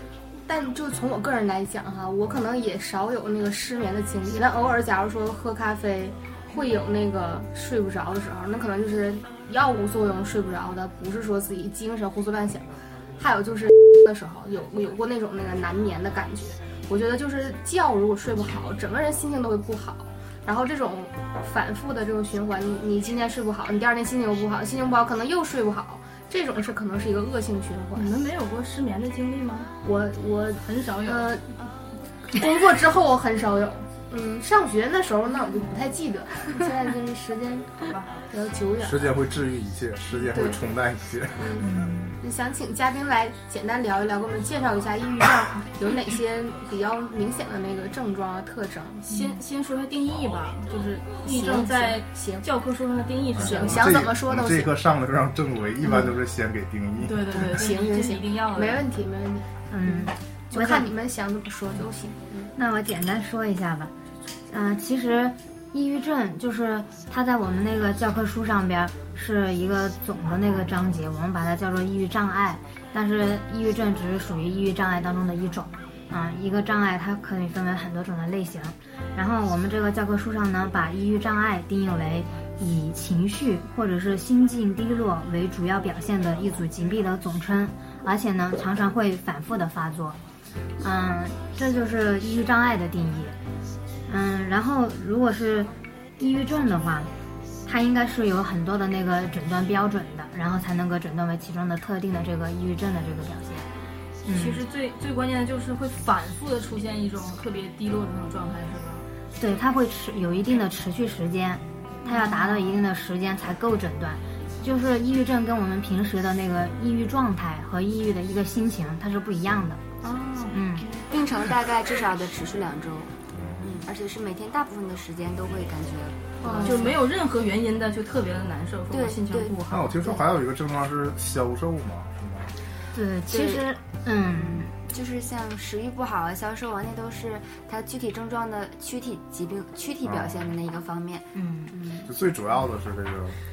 但就从我个人来讲哈，我可能也少有那个失眠的经历，但偶尔假如说喝咖啡，会有那个睡不着的时候，那可能就是药物作用睡不着的，不是说自己精神胡思乱想，还有就是的时候有有过那种那个难眠的感觉。我觉得就是觉如果睡不好，整个人心情都会不好。然后这种反复的这种循环，你你今天睡不好，你第二天心情又不好，心情不好可能又睡不好，这种是可能是一个恶性循环你。们没有过失眠的经历吗？我我很少有。呃，工作之后很少有。嗯，上学那时候那我就不太记 得，现在就是时 间比较久远。时间会治愈一切，时间会对冲淡一切。想请嘉宾来简单聊一聊，给我们介绍一下抑 郁症有哪些比较明显的那个症状啊特征。先先说说定义哦吧，就是抑郁症在行教科书上的定义是什行么？想怎么说都我们行啊这课上的非常正规，一般都是先给定义。对对对，这行这行是行，一定要的。没问题没问题，嗯，就看你们想怎么说就 行。那我简单说一下吧。嗯、其实抑郁症就是它在我们那个教科书上边儿是一个总的那个章节，我们把它叫做抑郁障碍。但是抑郁症只是属于抑郁障碍当中的一种。啊、一个障碍它可以分为很多种的类型。然后我们这个教科书上呢，把抑郁障碍定义为以情绪或者是心境低落为主要表现的一组疾病的总称，而且呢，常常会反复的发作。嗯，这就是抑郁障碍的定义。嗯，然后如果是抑郁症的话，它应该是有很多的那个诊断标准的，然后才能够诊断为其中的特定的这个抑郁症的这个表现。其嗯实最最关键的就是会反复的出现一种特别低落的那种状态，是吧？对，它会持有一定的持续时间，它要达到一定的时间才够诊断。就是抑郁症跟我们平时的那个抑郁状态和抑郁的一个心情，它是不一样的。哦，嗯，病程大概至少得持续两周，嗯，而且是每天大部分的时间都会感觉，哦就没有任何原因的就特别的难受，说我心情不那好我。听说还有一个症状是消瘦嘛，是吗？对，其实，嗯，就是像食欲不好啊、消瘦啊，那都是它具体症状的躯体疾病、躯体表现的那一个方面。嗯，嗯，就最主要的是这个，